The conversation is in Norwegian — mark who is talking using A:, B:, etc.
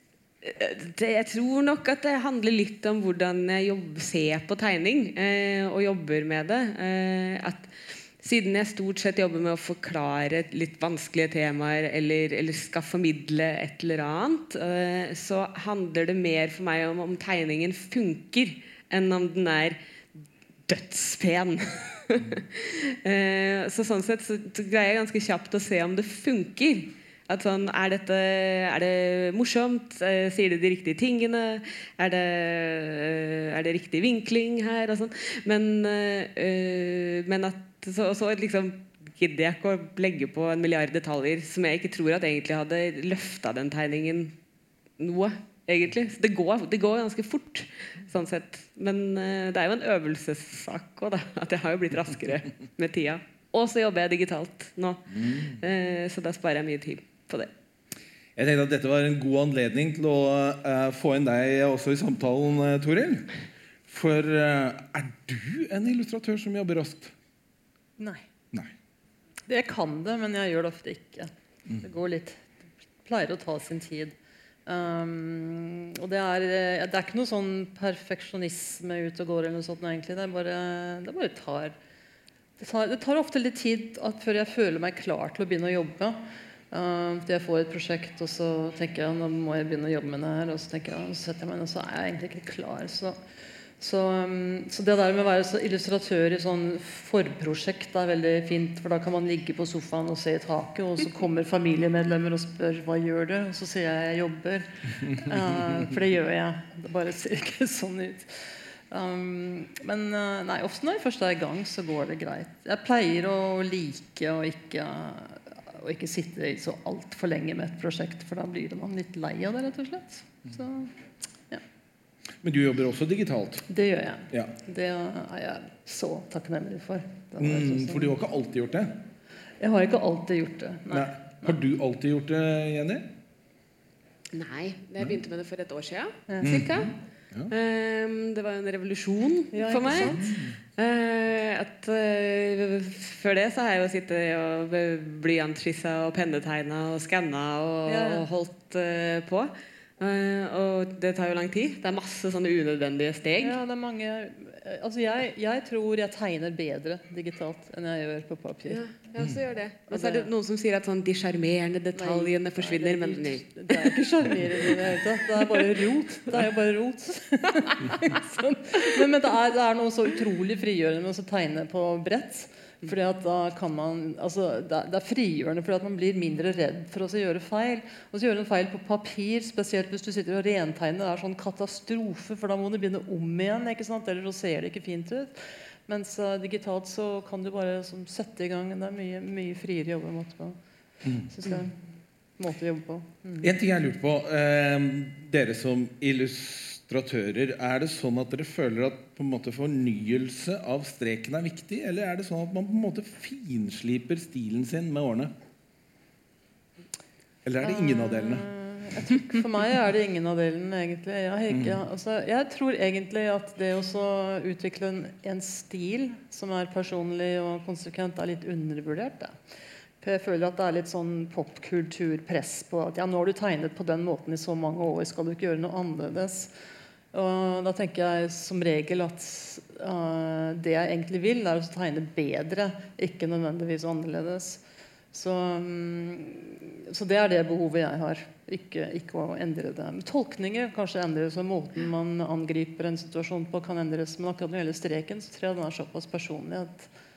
A: det, jeg tror nok at det handler litt om hvordan jeg jobb, ser på tegning eh, og jobber med det. Eh, at siden jeg stort sett jobber med å forklare litt vanskelige temaer eller, eller skal formidle et eller annet, eh, så handler det mer for meg om om tegningen funker, enn om den er dødspen. Eh, så sånn sett så greier jeg ganske kjapt å se om det funker. At sånn, er, dette, er det morsomt? Eh, sier det de riktige tingene? Er det, er det riktig vinkling her? Og sånn. Men, øh, men at så, så liksom gidder jeg ikke å legge på en milliard detaljer som jeg ikke tror at egentlig hadde løfta den tegningen noe. egentlig. Så det går, det går ganske fort, sånn sett. Men uh, det er jo en øvelsessak òg, da. At jeg har jo blitt raskere med tida. Og så jobber jeg digitalt nå, Uh, så da sparer jeg mye tid på det.
B: Jeg tenkte at dette var en god anledning til å uh, få inn deg også i samtalen, Toril. For er du en illustratør som jobber raskt?
C: Nei.
B: Nei.
C: Det kan det, men jeg gjør det ofte ikke. Det går litt det Pleier å ta sin tid. Um, og det er, eh, det er ikke noe sånn perfeksjonisme ute og går, eller noe sånt, egentlig. Det, bare, det bare tar det tar, det tar ofte litt tid at, før jeg føler meg klar til å begynne å jobbe. Til jeg får et prosjekt, og så tenker jeg nå må jeg begynne å jobbe med det her. Og så tenker jeg, så setter jeg meg ned, og så er jeg egentlig ikke klar. Så, så, um, så det der med å være illustratør i sånn forprosjekt er veldig fint. For da kan man ligge på sofaen og se i taket, og så kommer familiemedlemmer og spør hva gjør du? Og så sier jeg jeg jobber. Uh, for det gjør jeg. Det bare ser ikke sånn ut. Um, men uh, nei, ofte når jeg først er i gang, så går det greit. Jeg pleier å like å ikke, å ikke sitte så altfor lenge med et prosjekt, for da blir man litt lei av det, rett og slett. Så
B: Men du jobber også digitalt?
C: det gjør jeg.
B: Ja.
C: Det er jeg så takknemlig for.
B: Mm, for du har ikke alltid gjort det?
C: Jeg har ikke alltid gjort det. Nei.
B: Nei. Har du alltid gjort det, Jenny?
A: Nei, jeg begynte med det for et år siden.
C: Ja.
A: Cirka. Ehm, det var en revolusjon
C: Ja,
A: for meg.
C: sant?
A: Eh, at, uh, før det så har jeg jo sittet og blyantskissa og pennetegna og skanna og,
C: Ja, ja.
A: og holdt uh, på. Eh, og det tar jo lang tid. Det er masse sånne unødvendige steg.
C: Ja, det er mange Altså, jeg, jeg tror jeg tegner bedre digitalt enn jeg gjør på papir.
A: Ja, jeg også gjør det.
C: Og
A: Og så er det noen som sier at sånn, de sjarmerende detaljene
C: Nei,
A: forsvinner.
C: nei,
A: men
C: det,
A: nei.
C: er- det er ikke sjarmerende i det hele tatt. Det er bare rot. Det er jo bare rot. sånn. Men, men det, er, det er noe så utrolig frigjørende med å tegne på brett. Fordi at da kan man, altså det, er, frigjørende fordi at man blir mindre redd for å gjøre feil. Og så gjøre en feil på papir, spesielt hvis du sitter og rentegner, det er sånn katastrofe, for da må du begynne om igjen. ikke sant? Eller så ser det ikke fint ut. Mens uh, digitalt så kan du bare som, sette i gang. Det er mye, mye friere jobbemåte på. Synes jeg måte å jobbe på. Mm.
B: En ting jeg lurte på. Eh, dere som illustratører, er det sånn at dere føler at på en måte fornyelse av streken er viktig? Eller er det sånn at man på en måte finsliper stilen sin med årene? Eller er det ingen av delene?
C: Eh, jeg tror, for meg er det ingen av delene, egentlig. Jeg, har ikke, altså, jeg tror egentlig at det å utvikle en, en stil som er personlig og konsekvent, er litt undervurdert. Da. Jeg føler at det er litt sånn popkulturpress på at ja, nå har du tegnet på den måten i så mange år, skal du ikke gjøre noe annerledes? Og da tenker jeg som regel at uh, det jeg egentlig vil, er å tegne bedre, ikke nødvendigvis annerledes. Så, um, så det er det behovet jeg har. Ikke, ikke å endre det. Tolkninger kanskje endres, og måten man angriper en situasjon på, kan endres. Men akkurat når det gjelder streken, så tror jeg den er såpass personlig at